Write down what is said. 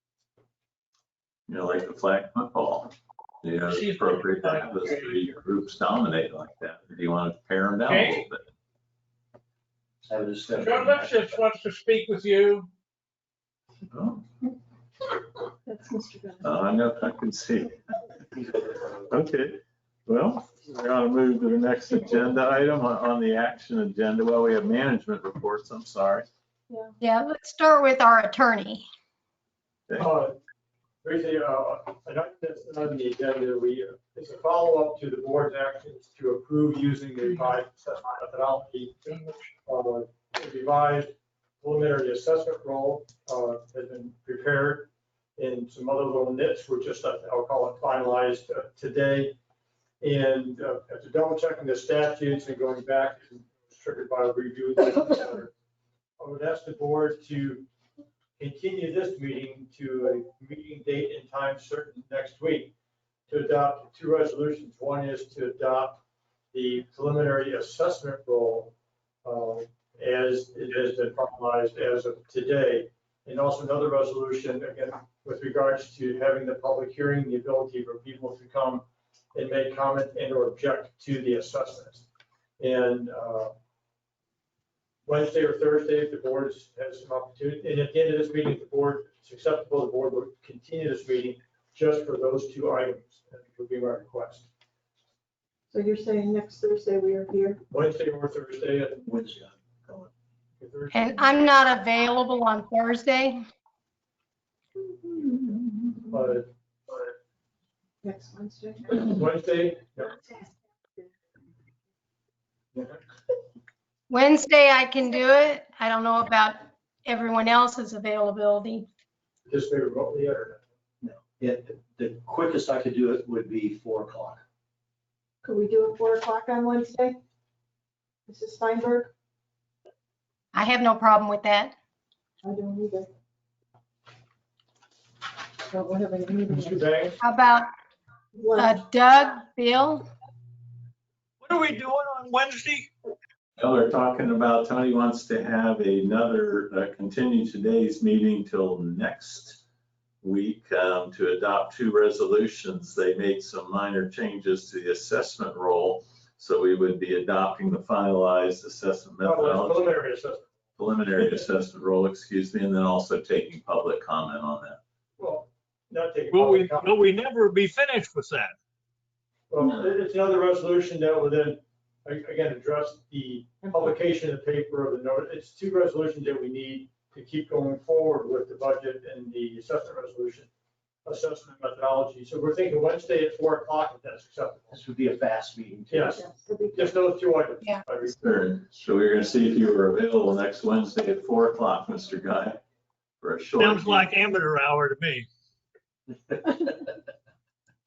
you know, like the flag football. You know, it's She's- appropriate to have those three groups dominate like that. If you want to pare them down a Okay. little bit. Have a discussion. John Lipsitz wants to speak with you. Oh, That's Mr. Bell. I don't know if I can see. Okay, well, we're gonna move to the next agenda item on- on the action agenda. Well, we have management reports, I'm sorry. Yeah, let's start with our attorney. Uh, Basically, uh, an item that's not on the agenda, we, uh, it's a follow-up to the board's actions to approve using the revised assessment methodology. Uh, the Revised preliminary assessment role uh, has been prepared, and some other little nits were just, uh, I'll call it finalized uh, today. And uh, after double checking the statutes and going back, it was triggered by review. I would ask the board to continue this meeting to a meeting date and time certain next week to adopt two resolutions. One is to adopt the preliminary assessment role uh, as it has been finalized as of today. And also another resolution, again, with regards to having the public hearing, the ability for people to come and make comment and or object to the assessments. And uh, Wednesday or Thursday, if the board has- has some opportunity, and at the end of this meeting, if the board, it's acceptable, the board will continue this meeting just for those two items, that would be my request. So you're saying next Thursday we are here? Wednesday or Thursday, and Wednesday. Thursday. And I'm not available on Thursday. uh, Next Wednesday? Wednesday, yeah, Wednesday I can do it. I don't know about everyone else's availability. just maybe remotely, or Yeah, the- the quickest I could do it would be four o'clock. Could we do it four o'clock on Wednesday? Mrs. Steinberg? I have no problem with that. I don't either. Don't we have any meeting? Mm-hmm. Mr. Banks, How about uh, What? Doug, Bill? What are we doing on Wednesday? Well, they're talking about Tony wants to have another, uh, continue today's meeting till next week um, to adopt two resolutions. They made some minor changes to the assessment role. So we would be adopting the finalized assessment uh, methodology, preliminary assessment. preliminary assessment role, excuse me, and then also taking public comment on that. Well, not taking. Will we, public comment. will we never be finished with that? Well, it- it's another resolution that will then, a- again, address the publication of the paper of the notice. It's two resolutions that we need to keep going forward with the budget and the assessment resolution, assessment methodology. So we're thinking Wednesday at four o'clock, if that's acceptable. This would be a fast meeting. too. Yes. Just those two items. Yeah. I re- Third, So we're gonna see if you were available next Wednesday at four o'clock, Mr. Guy, for a short. Sounds like amateur hour to me.